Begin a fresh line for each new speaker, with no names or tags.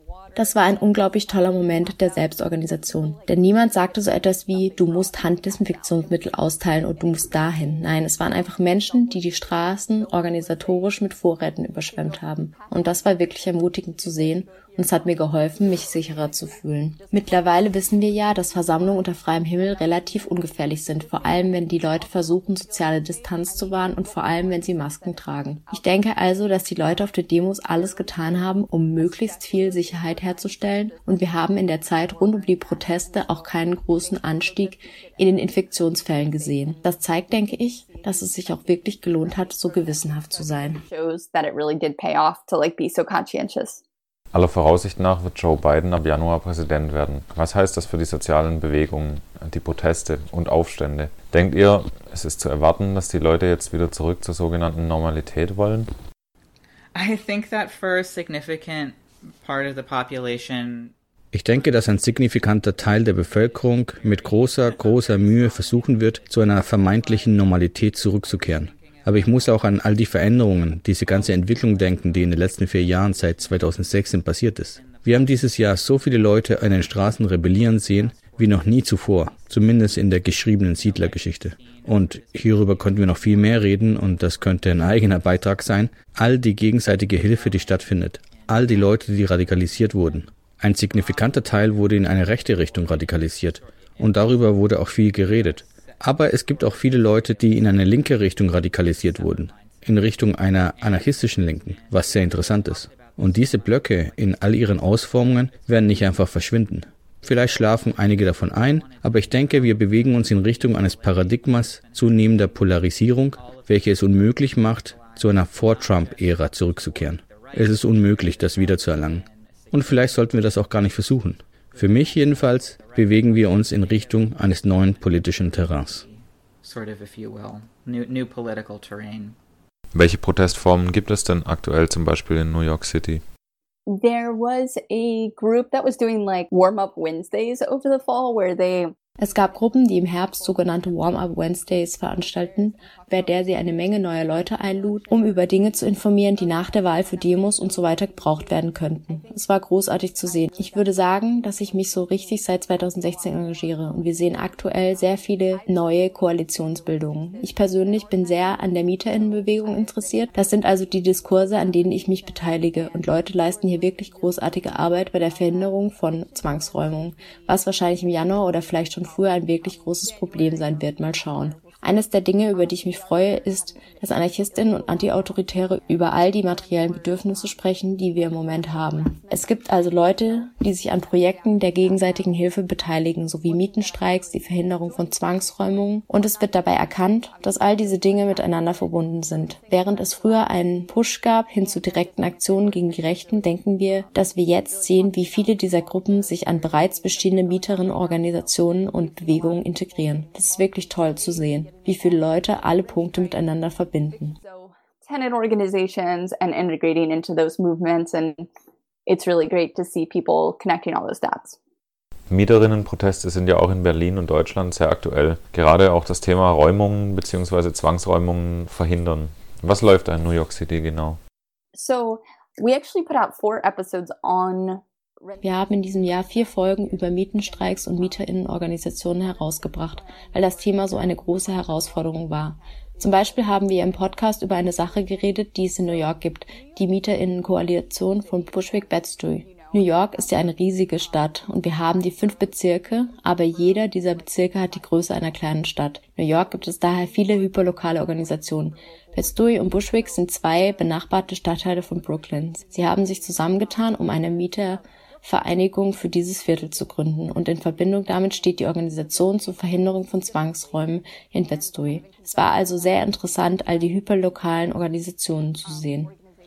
Das war ein unglaublich toller Moment der Selbstorganisation. Denn niemand sagte so etwas wie, du musst Handdesinfektionsmittel austeilen und du musst dahin. Nein, es waren einfach Menschen, die die Straßen organisatorisch mit Vorräten überschwemmt haben. Und das war wirklich ermutigend zu sehen und es hat mir geholfen, mich sicherer zu fühlen. Mittlerweile wissen wir ja, dass Versammlungen unter freiem Himmel relativ ungefährlich sind, vor allem wenn die Leute versuchen, soziale Distanz zu wahren und vor allem, wenn sie Masken tragen. Ich denke also, dass die Leute auf den Demos alles getan haben, um möglichst viel Sicherheit herzustellen und wir haben in der Zeit rund um die Proteste auch keinen großen Anstieg in den Infektionsfällen gesehen. Das zeigt, denke ich, dass es sich auch wirklich gelohnt hat, so gewissenhaft zu sein.
Shows that it really did pay off to like be so conscientious.
Aller Voraussicht nach wird Joe Biden ab Januar Präsident werden. Was heißt das für die sozialen Bewegungen, die Proteste und Aufstände? Denkt ihr, es ist zu erwarten, dass die Leute jetzt wieder zurück zur sogenannten Normalität wollen?
I think that for a significant part of the population
ich denke, dass ein signifikanter Teil der Bevölkerung mit großer, großer Mühe versuchen wird, zu einer vermeintlichen Normalität zurückzukehren. Aber ich muss auch an all die Veränderungen, diese ganze Entwicklung denken, die in den letzten vier Jahren seit 2016 passiert ist. Wir haben dieses Jahr so viele Leute an den Straßen rebellieren sehen wie noch nie zuvor, zumindest in der geschriebenen Siedlergeschichte. Und hierüber konnten wir noch viel mehr reden und das könnte ein eigener Beitrag sein. All die gegenseitige Hilfe, die stattfindet. All die Leute, die radikalisiert wurden. Ein signifikanter Teil wurde in eine rechte Richtung radikalisiert. Und darüber wurde auch viel geredet. Aber es gibt auch viele Leute, die in eine linke Richtung radikalisiert wurden, in Richtung einer anarchistischen Linken, was sehr interessant ist. Und diese Blöcke in all ihren Ausformungen werden nicht einfach verschwinden. Vielleicht schlafen einige davon ein, aber ich denke, wir bewegen uns in Richtung eines Paradigmas zunehmender Polarisierung, welche es unmöglich macht, zu einer Vor-Trump-Ära zurückzukehren. Es ist unmöglich, das wiederzuerlangen. Und vielleicht sollten wir das auch gar nicht versuchen. Für mich jedenfalls bewegen wir uns in Richtung eines neuen politischen Terrains.
Sort of, if you will, new, new political terrain.
Welche Protestformen gibt es denn aktuell zum Beispiel in New York City?
There was a group that was doing like warm-up Wednesdays over the fall where they
es gab Gruppen, die im Herbst sogenannte Warm-up Wednesdays veranstalten, bei der sie eine Menge neuer Leute einlud, um über Dinge zu informieren, die nach der Wahl für Demos und so weiter gebraucht werden könnten. Es war großartig zu sehen. Ich würde sagen, dass ich mich so richtig seit 2016 engagiere und wir sehen aktuell sehr viele neue Koalitionsbildungen. Ich persönlich bin sehr an der Mieterinnenbewegung interessiert. Das sind also die Diskurse, an denen ich mich beteilige und Leute leisten hier wirklich großartige Arbeit bei der Verhinderung von Zwangsräumung, was wahrscheinlich im Januar oder vielleicht schon früher ein wirklich großes Problem sein wird. Mal schauen. Eines der Dinge, über die ich mich freue, ist, dass Anarchistinnen und Antiautoritäre über all die materiellen Bedürfnisse sprechen, die wir im Moment haben. Es gibt also Leute, die sich an Projekten der gegenseitigen Hilfe beteiligen, sowie Mietenstreiks, die Verhinderung von Zwangsräumungen, und es wird dabei erkannt, dass all diese Dinge miteinander verbunden sind. Während es früher einen Push gab hin zu direkten Aktionen gegen die Rechten, denken wir, dass wir jetzt sehen, wie viele dieser Gruppen sich an bereits bestehende Mieterinnenorganisationen und Bewegungen integrieren. Das ist wirklich toll zu sehen wie viele Leute alle Punkte miteinander verbinden.
Tenant organizations and integrating into those movements and it's really great to see people connecting all those dots.
Mieterinnenproteste sind ja auch in Berlin und Deutschland sehr aktuell. Gerade auch das Thema Räumungen bzw. Zwangsräumungen verhindern. Was läuft da in New York City genau?
So, we actually put out four episodes on
wir haben in diesem Jahr vier Folgen über Mietenstreiks und Mieterinnenorganisationen herausgebracht, weil das Thema so eine große Herausforderung war. Zum Beispiel haben wir im Podcast über eine Sache geredet, die es in New York gibt, die Mieterinnenkoalition von Bushwick Bed-Stuy. New York ist ja eine riesige Stadt und wir haben die fünf Bezirke, aber jeder dieser Bezirke hat die Größe einer kleinen Stadt. In New York gibt es daher viele hyperlokale Organisationen. Bed-Stuy und Bushwick sind zwei benachbarte Stadtteile von Brooklyn. Sie haben sich zusammengetan, um eine Mieter Vereinigung für dieses Viertel zu gründen und in Verbindung damit steht die Organisation zur Verhinderung von Zwangsräumen in Betstui. Es war also sehr interessant, all die hyperlokalen Organisationen zu sehen.